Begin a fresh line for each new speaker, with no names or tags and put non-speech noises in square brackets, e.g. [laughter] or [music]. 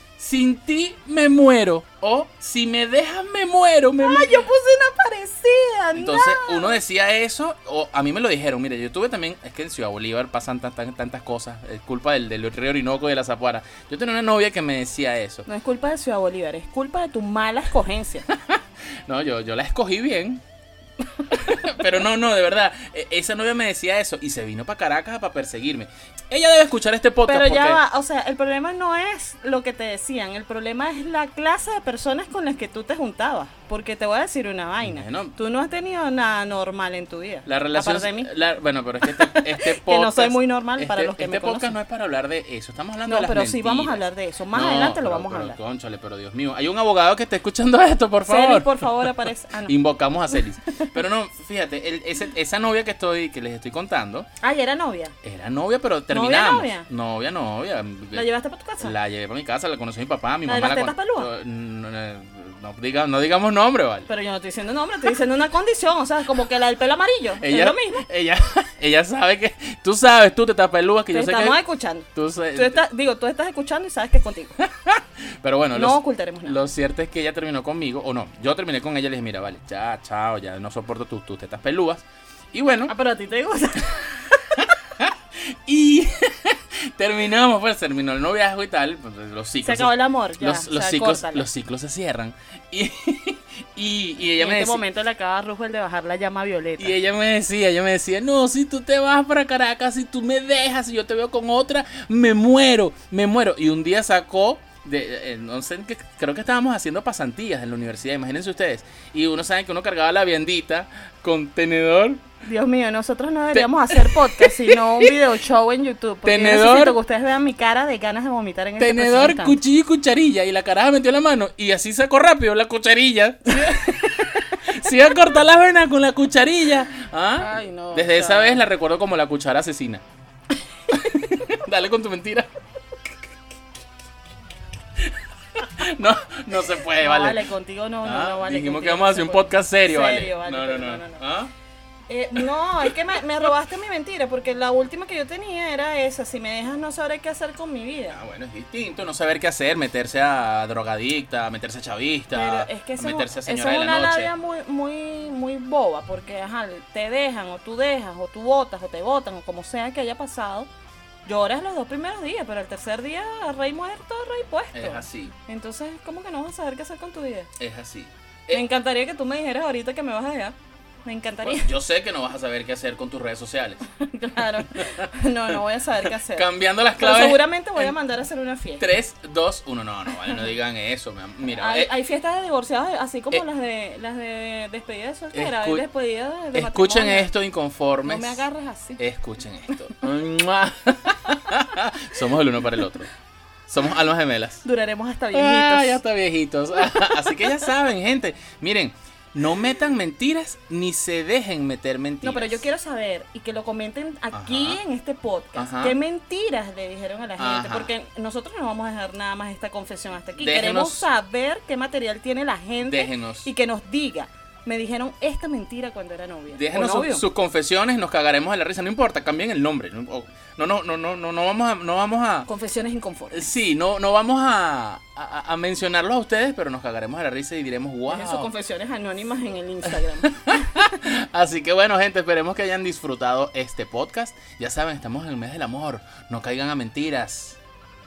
Sin ti me muero. O si me dejas me muero. Me muero.
¡Ay, yo puse una parecida! no.
Entonces uno decía eso, o a mí me lo dijeron. Mira, yo tuve también, es que en Ciudad Bolívar pasan tan- tan- tantas cosas. Es culpa del, del río Orinoco y de la Zapuara. Yo tenía una novia que me decía eso.
No es culpa de Ciudad Bolívar, es culpa de tu mala
[laughs]
escogencia.
No, yo, yo la escogí bien. [laughs] Pero no, no, de verdad. e- Esa novia me decía eso y se vino para Caracas para perseguirme. Ella debe escuchar este podcast.
Pero ya
porque-
va, o sea, el problema no es lo que te decían, el problema es la clase de personas con las que tú te juntabas. Porque te voy a decir una vaina.
Bueno.
Tú no has tenido nada normal en tu vida.
La relación.
Aparte de mí.
la- bueno, pero es que
[laughs]
este, este podcast.
Que no soy muy normal
este-
para los que
este
me
podcast
conocen.
no es para hablar de eso. Estamos hablando de
No,
las
pero sí vamos a
mentiras.
hablar de eso. Más
No,
adelante lo
pero-
vamos a
pero,
hablar.
cónchale, pero Dios mío. Hay un abogado que está escuchando esto, por favor.
Celis, por favor, aparece. Ah, no.
Invocamos a Celis. Pero no, fíjate, el- ese- esa novia que estoy, que les estoy contando,
Ay, era novia.
era novia, pero terminamos.
novia?
novia? Novia,
¿La llevaste para tu casa?
La llevé para mi casa, la conoció mi papá, mi
¿La de
mamá
las
la
tetas
con-
peludas?
No, no, no diga- no digamos nombre, vale.
Pero yo no estoy diciendo nombre, estoy diciendo una condición. O sea, como que la del pelo amarillo.
Ella,
es lo mismo.
ella, [laughs] ella sabe que. Tú sabes, tú te tapelúas que
Te
yo sé que. Eh,
estamos escuchando.
tú sé-
Tú estás, digo, tú estás escuchando y sabes que
[laughs]
es contigo.
Pero bueno,
No
lo-
ocultaremos nada.
Lo cierto es que ella terminó conmigo, o no, yo terminé con ella y le dije, mira, vale, ya, chao, ya no soporto tus, tus tetas pelúas. Y bueno,
Ah, pero a ti [laughs] te gusta.
y [laughs] terminamos, pues terminó el noviazgo y tal, pues, los
Se
ciclos.
acabó el amor. Ya,
los,
o
los
sea,
ciclos,
córtala.
los ciclos se cierran. [laughs] Y, y, y
Y
ella
en
me
este
decía.
momento le acaba a Roosevelt de bajar la llama violeta.
Y ella me decía, ella me decía, no, si tú te vas para Caracas, si tú me dejas, si yo te veo con otra, me muero, me muero. Y un día sacó, de, eh, no sé, en qué- creo que estábamos haciendo pasantías en la universidad, imagínense ustedes. Y uno sabe que uno cargaba la viandita con tenedor.
Dios mío, nosotros no deberíamos hacer podcast,
[laughs]
sino un video show en YouTube. Porque yo
Tenedor.
necesito que ustedes vean mi cara de ganas de vomitar en este
Tenedor,
preciso instante.
cuchillo y cucharilla. Y la caraja metió la mano y así sacó rápido la
[laughs]
cucharilla. Se iba a cortar las venas con la cucharilla. ¿Ah?
Ay, no,
Desde esa
chao.
vez la recuerdo como la cuchara
[laughs]
asesina. Dale con tu mentira. No, no se puede,
No,
vale.
vale. contigo no, no,
Ah,
no, vale.
dijimos que
contigo
vamos a
no
hacer un
se puede.
podcast serio,
Serio,
vale.
vale,
No, no,
pero
no.
no, no, no.
¿Ah?
Eh, no, es que me, me robaste mi mentira, porque la última que yo tenía era esa. Si me dejas, no sabré qué hacer con mi vida.
Ah, bueno, es distinto no saber qué hacer, meterse a drogadicta, meterse a
Pero
chavista,
es que eso, es un-
meterse Ah, a
eso es
señora de
una
la noche.
labia muy, muy, muy boba, porque ajá, te dejan, o tú dejas, o tú votas, o te votan, o como sea que haya pasado. Lloras los dos primeros días, pero el tercer día, rey muerto, rey puesto.
Es así,
Entonces, ¿cómo que no vas a saber qué hacer con tu vida?
es así. Eh,
Me encantaría que tú me dijeras ahorita que me vas a dejar. Me encantaría. [laughs]
Bueno, pues, yo sé que no vas a saber qué hacer con tus redes sociales. [laughs]
claro. No, no voy a saber qué hacer.
Cambiando las
[laughs] Pero
claves.
seguramente voy a mandar a hacer una fiesta.
3, 2, 1. No, no, vale, no digan eso. mi am- Mira,
Hay,
eh,
hay fiestas de divorciados, así como
eh,
las de las de despedida de soltera, hay
escu-
despedida de, de
escuchen
matrimonio.
esto, Eh, inconformes.
No me agarres así.
Escuchen esto. Mua. [laughs] Somos el uno para el otro. Somos almas gemelas.
Duraremos hasta
Ah, ya [laughs]
viejitos.
está viejitos. Así que ya saben, gente. Miren, No metan mentiras ni se dejen meter mentiras.
No, pero yo quiero saber y que lo comenten aquí
Ajá.
en este podcast.
Ajá.
¿Qué mentiras le dijeron a la gente?
Ajá.
Porque nosotros no vamos a dejar nada más esta confesión hasta aquí.
Déjenos-
Queremos saber qué material tiene la gente
Déjenos.
y que nos diga. Me dijeron esta mentira cuando era novia.
Déjenos
¿O
su-
novio?
sus confesiones, nos cagaremos de la risa, no importa, cambien el nombre. No, o- no, no, no, no, no, no vamos a, no vamos a,
confesiones inconformes.
sí, no, no vamos a, a, a mencionarlos a ustedes, pero nos cagaremos de la risa y diremos wow.
Dejen sus confesiones anónimas en el Instagram.
[laughs] Así que bueno, gente, esperemos que hayan disfrutado este podcast. Ya saben, estamos en el mes del amor, no caigan a mentiras.